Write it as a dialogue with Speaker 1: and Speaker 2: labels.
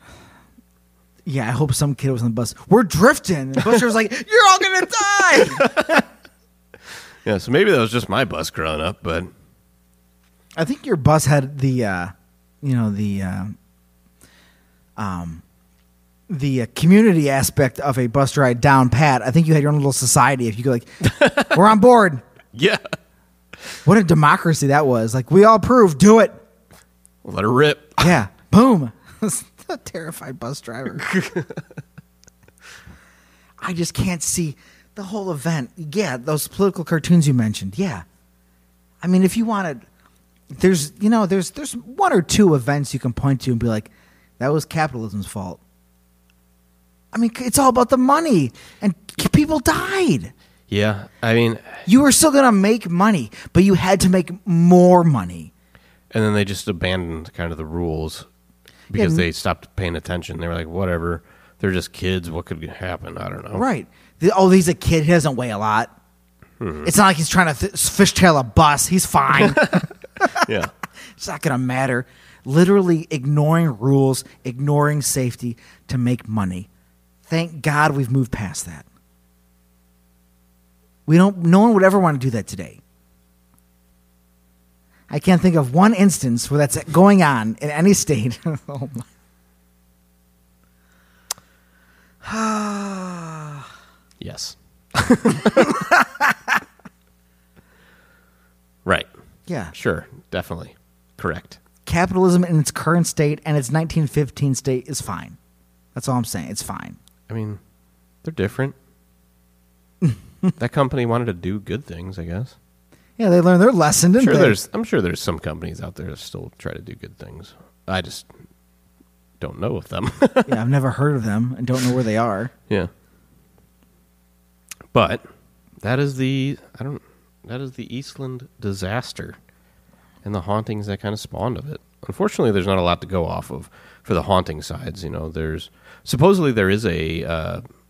Speaker 1: yeah. I hope some kid was on the bus. We're drifting. And the bus driver's like, "You're all gonna die."
Speaker 2: Yeah, so maybe that was just my bus growing up, but
Speaker 1: I think your bus had the, uh, you know, the, uh, um, the uh, community aspect of a bus ride down pat. I think you had your own little society. If you go like, "We're on board."
Speaker 2: yeah,
Speaker 1: What a democracy that was! Like, we all approve. Do it.
Speaker 2: let her rip.
Speaker 1: Yeah. Boom. a terrified bus driver. I just can't see the whole event. Yeah, those political cartoons you mentioned. Yeah. I mean, if you wanted there's you know, there's there's one or two events you can point to and be like, that was capitalism's fault. I mean, it's all about the money and people died.
Speaker 2: Yeah, I mean,
Speaker 1: You were still going to make money, but you had to make more money.
Speaker 2: and then they just abandoned kind of the rules because they stopped paying attention. They were like, whatever, they're just kids. What could happen? I don't know.
Speaker 1: Right. The, oh, he's a kid. He doesn't weigh a lot. It's not like he's trying to th- fishtail a bus. He's fine.
Speaker 2: Yeah.
Speaker 1: it's not going to matter. Literally ignoring rules, ignoring safety to make money. Thank God we've moved past that. We don't. No one would ever want to do that today. I can't think of one instance where that's going on in any state. oh my.
Speaker 2: Yes. right.
Speaker 1: Yeah.
Speaker 2: Sure. Definitely. Correct.
Speaker 1: Capitalism in its current state and its 1915 state is fine. That's all I'm saying. It's fine.
Speaker 2: I mean, they're different. that company wanted to do good things, I guess.
Speaker 1: Yeah, they learned their lesson, didn't
Speaker 2: Sure,
Speaker 1: they?
Speaker 2: there's. I'm sure there's some companies out there that still try to do good things. I just don't know of them.
Speaker 1: yeah, I've never heard of them and don't know where they are.
Speaker 2: yeah. But that is the. I don't. That is the Eastland disaster, and the hauntings that kind of spawned of it. Unfortunately, there's not a lot to go off of for the haunting sides. You know, there's supposedly there is a uh,